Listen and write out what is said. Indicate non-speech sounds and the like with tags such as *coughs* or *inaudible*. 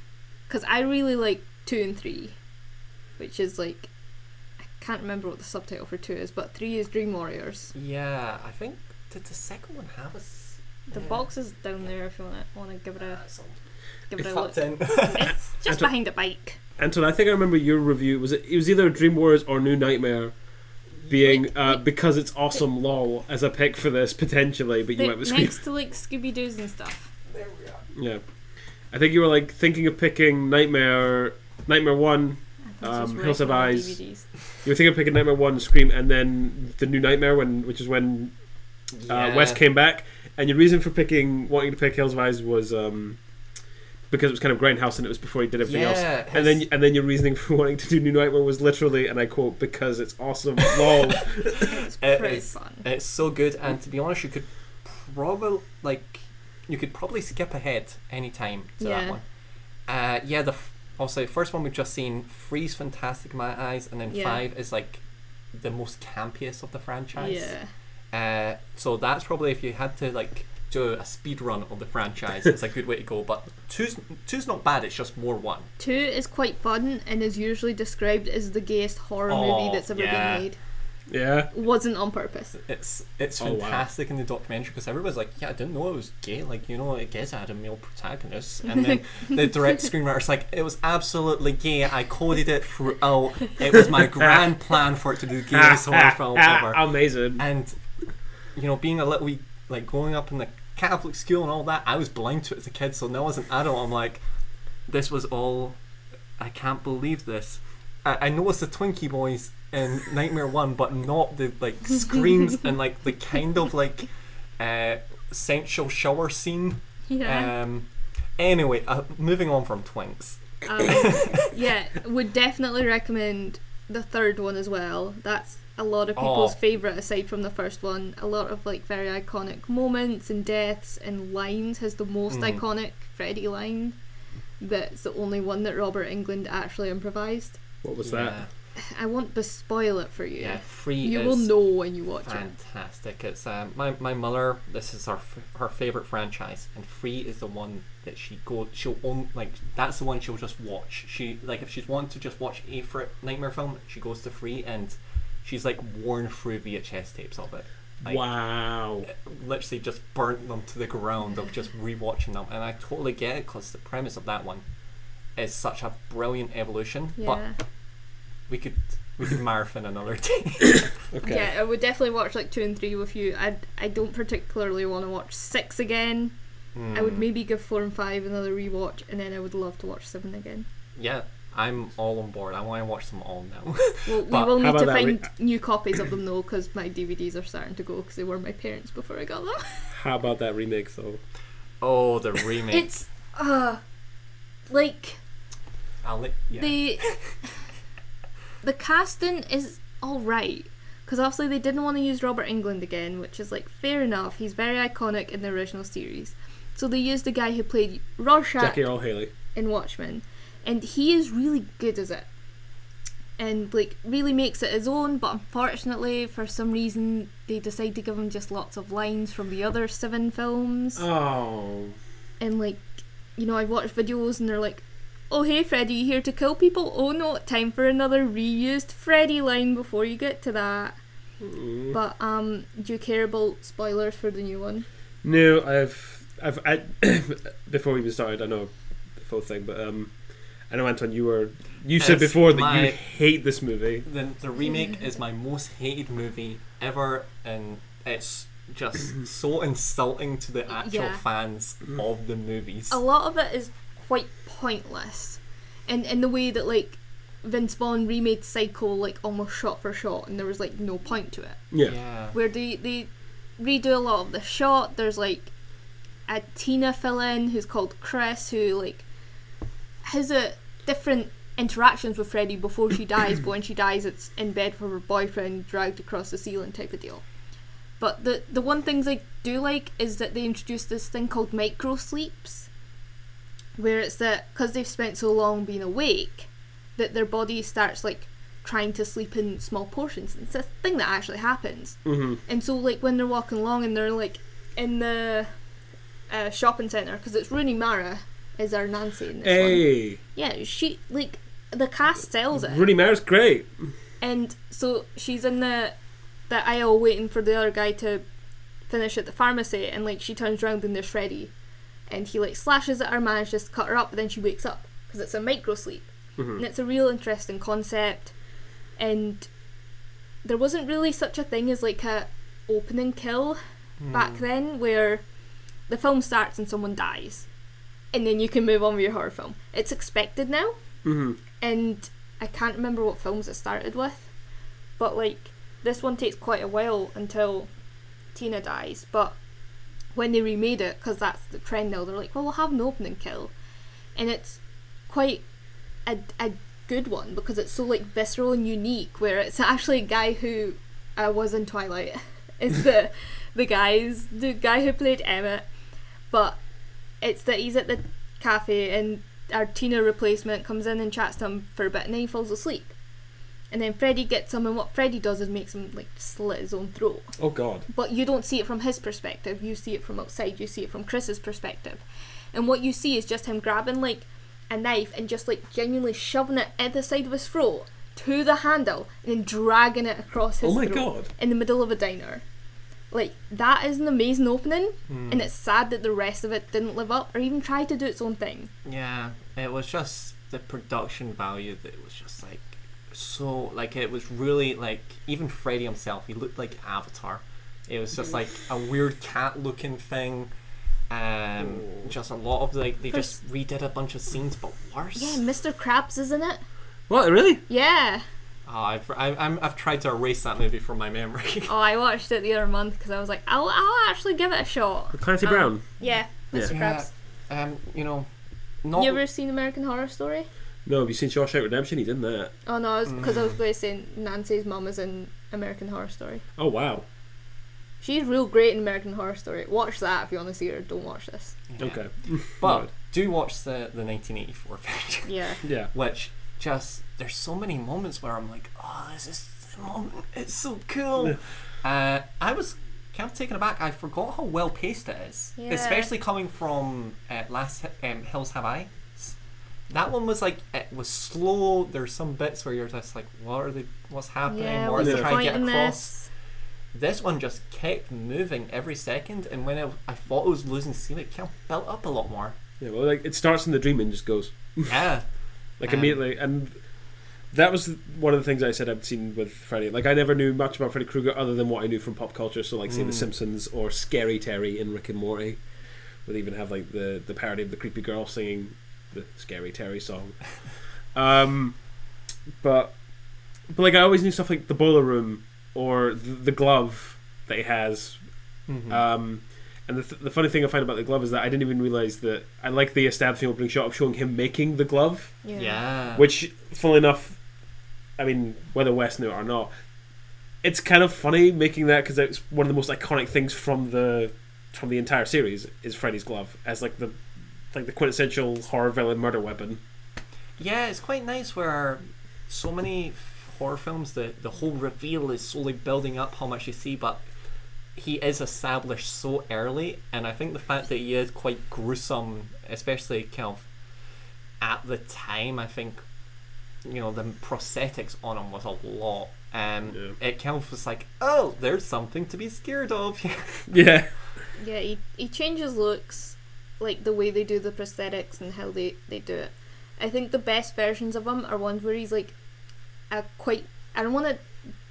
because I really like two and three, which is like, I can't remember what the subtitle for two is, but three is Dream Warriors. Yeah, I think did the second one have us? The box is down there if you want to want to give it a give it a look. tucked in. It's just Anto- behind a bike. Anton, I think I remember your review. Was it? It was either Dream Warriors or New Nightmare. Being uh, because it's awesome, lol, as a pick for this potentially, but you They're might be screaming. next to like Scooby Doo's and stuff. there we are. Yeah, I think you were like thinking of picking Nightmare, Nightmare One, I think it's Um, just Hills right Have on the Eyes. DVDs. You were thinking of picking Nightmare One, Scream, and then the new Nightmare when, which is when *laughs* uh, Wes came back. And your reason for picking wanting to pick Hills of Eyes was um, because it was kind of Grindhouse, and it was before he did everything else. Yeah, And then, and then your reasoning *laughs* for wanting to do New Nightmare was literally, and I quote, "because it's awesome." *laughs* Lol. It's It pretty is. fun. it's so good, and to be honest, you could probably like you could probably skip ahead any time to Yeah. that one. Uh, yeah, the f- also first one we've just seen, three's fantastic in my eyes, and then Yeah. five is like the most campiest of the franchise. Yeah, Uh, so that's probably if you had to like do a speed run of the franchise, it's a good way to go. But two's two's not bad. It's just more one. two is quite fun and is usually described as the gayest horror Oh, movie that's ever yeah. been made. yeah. Wasn't on purpose. It's it's Oh, wow. fantastic in the documentary because everybody's like, yeah, I didn't know it was gay. Like you know, it is I had a male protagonist, and then the direct screenwriter's like, it was absolutely gay. I coded it throughout. It was my grand plan for it to be the gayest horror film ever. Ah, Amazing. and you know, being a little wee, like growing up in the Catholic school and all that, I was blind to it as a kid. So now as an adult, I'm like, this was all. I can't believe this. I, I noticed the Twinkie Boys in Nightmare One, but not the *laughs* like screams and like the kind of like uh, sensual shower scene. Yeah, Um, anyway, uh, moving on from Twinks. um, yeah. Would definitely recommend the third one as well. That's a lot of people's Oh. favorite aside from the first one. A lot of like very iconic moments and deaths and lines has the most Mhm. iconic Freddy line. That's the only one that Robert England actually improvised. What was Yeah. that? I won't bespoil it for you. Yeah, free You is will know when you watch it. Fantastic! It's uh, my my mother. This is her f- her favorite franchise, and Free is the one that she go. She'll own like that's the one she'll just watch. She like if she's wanted to just watch a fr- nightmare film, she goes to Free, and she's like worn through VHS tapes of it. Like, wow. Literally just burnt them to the ground of just rewatching them, and I totally get it because the premise of that one is such a brilliant evolution. Yeah. But we could we could *laughs* marathon another day. Okay. Yeah, I would definitely watch like two and three with you. I, I don't particularly want to watch six again. I Hmm. would Mm. maybe give four and five another rewatch, and then I would love to watch seven again. Yeah, I'm all on board. I want to watch them all now. *laughs* Well, we But will how need to about that re- find new copies of them though, because my DVDs are starting to go because they were my parents before I got them. How about that remake though? oh, the remake. It's uh, like I'll let- yeah. the the casting is all right because obviously they didn't want to use Robert England again, which is like fair enough. He's very iconic in the original series, so they used the guy who played Rorschach Jackie Earl Haley. in Watchmen, and he is really good as it, and like really makes it his own. But unfortunately, for some reason, they decide to give him just lots of lines from the other seven films Oh. and like you know i've watched videos and they're like Oh hey Freddy, you here to kill people? Oh no, time for another reused Freddy line before you get to that. But um, do you care about spoilers for the new one? No, I've I've I, *coughs* before we even started, I know the whole thing, but um, I know Anton, you were you said It's before that my- you hate this movie. The, the remake is my most hated movie ever, and it's just so insulting to the actual Yeah. fans of the movies. A lot of it is quite pointless, and in the way that like Vince Vaughn remade Psycho like almost shot for shot, and there was like no point to it. Yeah, where they they redo a lot of the shot. There's like a Tina fill-in who's called Chris, who like has a different interactions with Freddy before she dies, but when she dies, it's in bed with her boyfriend, dragged across the ceiling type of deal. But the the one things I do like is that they introduced this thing called micro sleeps, where it's that because they've spent so long being awake, that their body starts like trying to sleep in small portions. It's a thing that actually happens. hmm And so, like, when they're walking along and they're like in the uh, shopping centre, because it's Rooney Mara is our Nancy in this one. Hey, Yeah, she like the cast sells it, Rooney Mara's great. and so she's in the the aisle waiting for the other guy to finish at the pharmacy, and like she turns around and there's Freddy, and he like slashes at her, manages to cut her up, but then she wakes up because it's a micro sleep, and it's a real interesting concept, and there wasn't really such a thing as like a opening kill back then where the film starts and someone dies and then you can move on with your horror film it's expected now hmm and i can't remember what films it started with but like this one takes quite a while until tina dies but when they remade it because that's the trend now they're like well we'll have an opening kill and it's quite a, a good one because it's so like visceral and unique where it's actually a guy who uh, was in twilight *laughs* is the the guys the guy who played emmett but it's that he's at the cafe and our tina replacement comes in and chats to him for a bit and then he falls asleep and then freddy gets him and what freddy does is makes him like slit his own throat Oh God. but you don't see it from his perspective. You see it from outside. You see it from Chris's perspective, and what you see is just him grabbing like a knife and just like genuinely shoving it at the side of his throat to the handle and then dragging it across his Oh my throat God. in the middle of a diner. Like that is an amazing opening, Hmm. and it's sad that the rest of it didn't live up or even try to do its own thing. Yeah, it was just the production value that was just like so like it was really like even Freddy himself he looked like Avatar. It was just like a weird cat looking thing. Um, just a lot of like they just redid a bunch of scenes, but worse. Yeah, Mr. Krabs is in it. What really? Yeah. Oh, I've I, I'm, I've tried to erase that movie from *laughs* my memory. Oh, I watched it the other month because I was like, I'll, I'll actually give it a shot. Clancy Um, Brown. Yeah, Mr. Krabs. um, you know, not You ever seen American Horror Story? No, have you seen Shawshank Redemption? He's in that. Oh no, because Mm. I was going to say Nancy's mum is in American Horror Story. Oh wow. She's real great in American Horror Story. Watch that if you want to see her. Don't watch this. yeah. Okay. *laughs* but do watch the the 1984 version. Yeah. Yeah. which just there's so many moments where I'm like, oh, this is the moment. It's so cool. Uh, I was kind of taken aback. I forgot how well paced it is, Yeah. especially coming from uh, Last um, Hills Have Eyes. That one was like it was slow. There's some bits where you're just like, what are they? What's happening? Yeah. what What's are the they trying to point get in across? this? This one just kept moving every second, and when I, I thought I was losing steam, it kind of built up a lot more. Yeah. Well, like it starts in the dream and just goes. Yeah. like Um, immediately and that was one of the things I said I'd seen with Freddy. Like I never knew much about Freddy Krueger other than what I knew from pop culture. So like, say The Simpsons or Scary Terry in Rick and Morty, would even have like the the parody of the creepy girl singing the Scary Terry song. um, but but like I always knew stuff like the boiler room or the, the glove that he has Mhm. um, and the, th- the funny thing I find about the glove is that I didn't even realize that I like the establishing opening shot of showing him making the glove, Yeah. yeah. which, funnily enough, I mean, whether West knew it or not, it's kind of funny making that because it's one of the most iconic things from the from the entire series is Freddy's glove as like the like the quintessential horror villain murder weapon. Yeah, it's quite nice where so many f- horror films the the whole reveal is slowly building up how much you see, but he is established so early, and I think the fact that he is quite gruesome, especially kind of at the time, I think, you know, the prosthetics on him was a lot. Um, Yeah. It kind of was like, oh, there's something to be scared of. *laughs* *laughs* Yeah. Yeah, he, he changes looks, like the way they do the prosthetics and how they, they do it. I think the best versions of him are ones where he's like a quite. I don't want to.